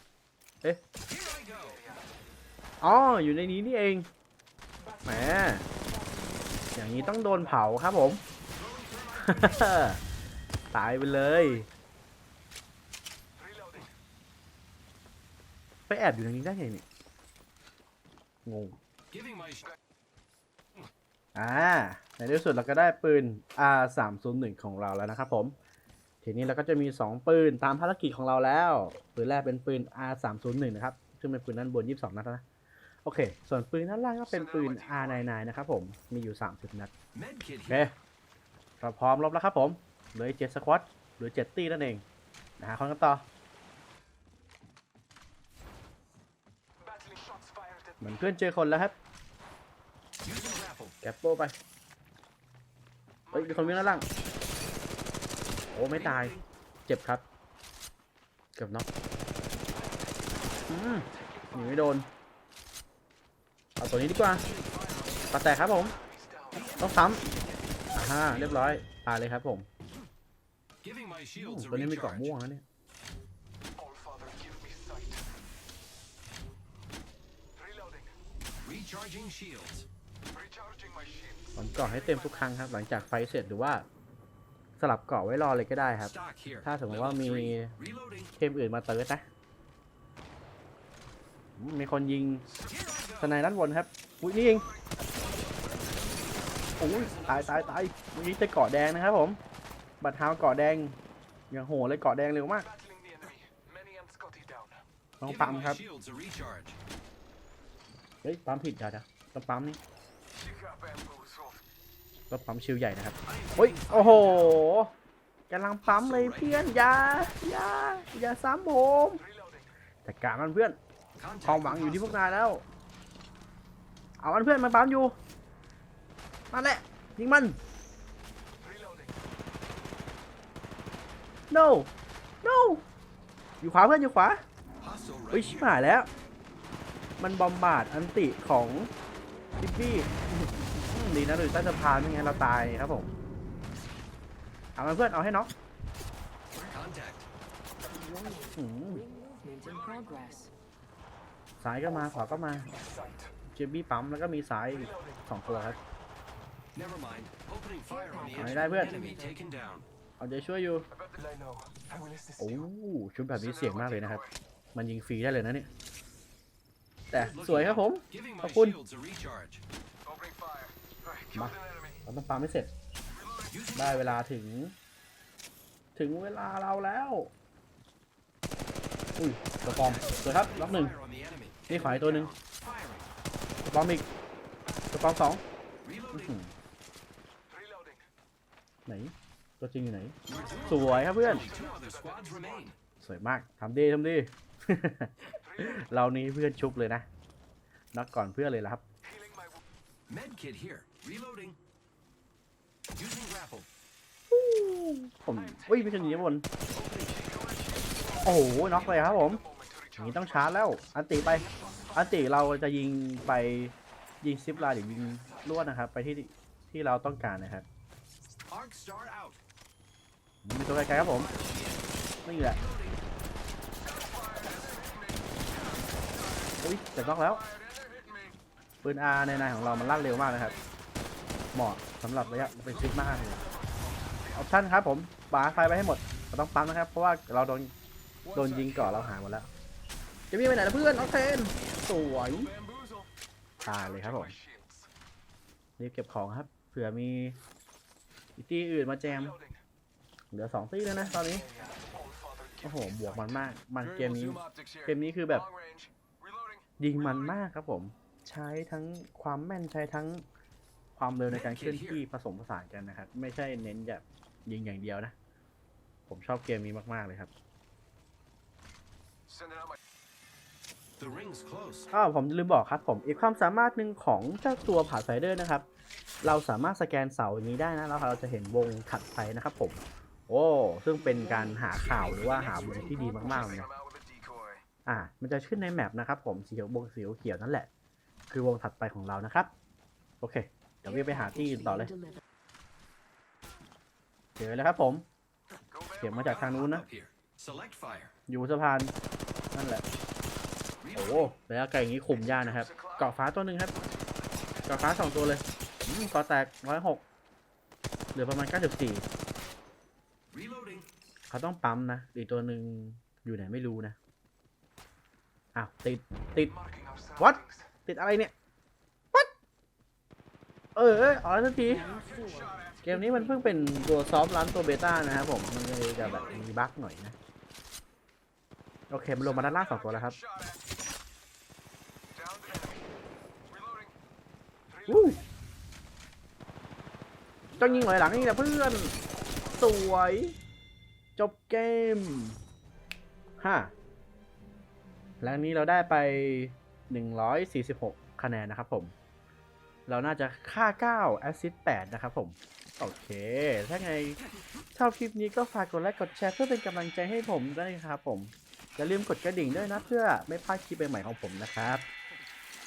Here I go. อ๋ออยู่ในนี้นี่เองแหมอย่างนี้ต้องโดนเผาครับผม ตายไปเลย Reloading. ไปแอบอยู่ในนี้ได้ไงเนี่ยงง Giving my sh- อ่าในที่สุดเราก็ได้ปืน R 3 0 1 ของเราแล้วนะครับผม ทีนี้เราก็จะมี 2 ปืนตามภารกิจของเราแล้ว ปืนแรกเป็นปืน R 3 0 1 นะครับ ซึ่งเป็นปืนด้านบน 22 นัดนะ โอเค ส่วนปืนด้านล่างก็เป็นปืน R 9 9 นะครับผม มีอยู่ 30 นัด medkit โอเค here. เราพร้อมรบแล้วครับผม เหลือเจ็ดสควอตหรือเจ็ดตี้นั่นเองนะฮะคนกันต่อ เหมือนเพื่อนเจอคนแล้วครับแกปโปไป เฮ้ยมีคนวิ่งด้านล่าง โอ้ไม่ตาย เจ็บครับ เกือบน็อกหนีไม่โดน เอาตัวนี้ดีกว่าตัดแตกครับผม ต้องซ้ำอ่าเรียบร้อยตายเลยครับผม Giving my อืม shields a ตัวนี้มีเกาะ recharge. ม่วงแล้วเนี่ย All father, give me sight. Reloading. Recharging shields. Recharging my shields. ผมเกาะให้เต็มทุกครั้งครับ หลังจากไฟเสร็จหรือว่า สลับเกาะไว้รอเลยก็ได้ครับ Stock here. ถ้าสมมติว่า Level มี three. Reloading. เทมอื่นมาเติร์ดนะอืมมีคนยิง Here I ส go. ไนด้านบนครับ อุ้ยนี่เองโอ้ยตายตายตายเมื่อกี้จะเกาะแดงนะครับผม บัตรเท้าเกาะแดง อย่างโหเลยเกาะแดงเร็วมาก ต้องปั๊มครับ เฮ้ยปั๊มผิดเดี๋ยวเดี๋ยวต้องปั๊มนี่ต้องปั๊มชิลใหญ่นะครับเฮ้ยโอ้โหกำลังปั๊มเลยเพื่อนอย่าอย่าอย่าซ้ำผม Reloading. จัดการมันเพื่อนความหวังอยู่ที่พวกนายแล้ว เอามันเพื่อนมันปั๊มอยู่นั่นแหละยิงมัน no no อยู่ขวาเพื่อนอยู่ขวา Hostile เฮ้ย right ชิบ here. หายแล้ว มันบอมบาดอันติของบิบบี้อืมดีนะหรือใต้สะพานไม่งั้นเราตายครับผมเอามันเพื่อนเอาให้น็อก Contact. อืม Ring movement in progress. ซ้ายก็มาขวาก็มา Sight. เจบบี้ปั๊มแล้วก็มีซ้ายอีกสองตัวครับ Never mind. Opening fire on the เอาให้ enemy. ได้เพื่อน Enemy taken down. เอาใจช่วยอยู่ โอ้ชุดแบบนี้เสี่ยงมากเลยนะครับ มันยิงฟรีได้เลยนะเนี่ย แต่สวยครับผม ขอบคุณ มา เราต้องปามไม่เสร็จ ได้เวลาถึง ถึงเวลาเราแล้ว อุ้ยตัวฟอมสวยครับ ล็อกหนึ่งนี่ขวายตัวหนึ่งกระปอมอีกตัวฟอมสองไหน ตัวจริงอยู่ไหน สวยครับเพื่อน Only two other squads remain. สวยมากทำดีทำดี เรานี้เพื่อนชุบเลยนะนักก่อนเพื่อนเลยละครับ Healing my wound. Medkit here. Reloading. Using grapple. ผมอุ้ยไม่ใช่หนีบน โอ้โห น็อกเลยครับผม The moment to อย่าง recharge. นี้ต้องชาร์จแล้ว อันติไป อันติเราจะยิงไปยิงซิปไลน์หรือยิงลวดนะครับ ไปที่ที่เราต้องการนะครับ Arc star out. มีตัวไกลๆครับผมนี่แหละอุ้ยจะล็อกแล้วปืน R ในนายของเรามันลั่นเร็วมากนะครับเหมาะสำหรับระยะเป็นชิดมากเลยออปชั่นครับผมปาไฟไปให้หมดเราต้องปั๊มนะครับ เพราะว่าเราโดนโดนยิงก่อนเราหายหมดแล้วจะวิ่งไปไหนล่ะเพื่อนออกเทนสวย Bamboozle. ตายเลยครับผม My shields. รีบเก็บของครับเผื่อมีอีกที่อื่นมาแจม Reloading. เหลือสองตี้แล้วนะตอนนี้ All father โอ้โห บวกมันมาก มันเกม Variable นี้ zoom optics here. เกมนี้คือแบบ Long range. Reloading. ยิงมันมากครับผม ใช้ทั้งความแม่นใช้ทั้งความเร็วในการเคลื่อนที่ผสมผสานกันนะครับ ไม่ใช่เน้นแบบยิงอย่างเดียวนะ ผมชอบเกมนี้มากๆเลยครับ Sending out my. The ring's close. อ้าวผมลืมบอกครับผม อีกความสามารถหนึ่งของเจ้าตัวผ่าไซเดอร์นะครับ เราสามารถสแกนเสาอย่างนี้ได้นะ แล้วเราจะเห็นวงถัดไปนะครับผม โอ้ ซึ่งเป็นการหาข่าวหรือว่าหาวงที่ดีมากๆเลยนะอ่า มันจะขึ้นในแมปนะครับผมสีเขียววงสีเขียวนั่นแหละ คือวงถัดไปของเรานะครับ โอเค เดี๋ยววิ่งไปหาที่อื่นต่อเลย เจอแล้วครับผม เสียงมาจากทางนู้นนะ อยู่สะพาน นั่นแหละ โอ้ระยะไกลอย่างนี้คุมยากนะครับ เกาะฟ้าตัวหนึ่งครับ เกาะฟ้าสองตัวเลยอืมเกาะแตกร้อยหกเหลือประมาณเก้าสิบสี่ เขาต้องปั๊มนะอีกตัวหนึ่งอยู่ไหนไม่รู้นะอ้าวติดติด Marking our What? ติดอะไรเนี่ย What เออเอออ๋อทันทีเกมนี้มันเพิ่งเป็นตัวซอฟต์รันตัวเบต้านะครับผมมันเลยจะแบบมีบั๊กหน่อยนะโอเคมันลงมาด้านล่างสองตัวแล้วครับอู้ต้องยิงหน่อยหลังนี่นะเพื่อน สวย จบเกมฮ่าแล้วนี้เราได้ไป 146 คะแนนนะครับผม เราน่าจะค่า 9 แอสซิสต์8นะครับผม โอเค ถ้าไงชอบคลิปนี้ก็ฝากกดไลค์กดแชร์เพื่อเป็นกำลังใจให้ผมด้วยนะครับผม อย่าลืมกดกระดิ่งด้วยนะเพื่อไม่พลาดคลิปใหม่ๆของผมนะครับ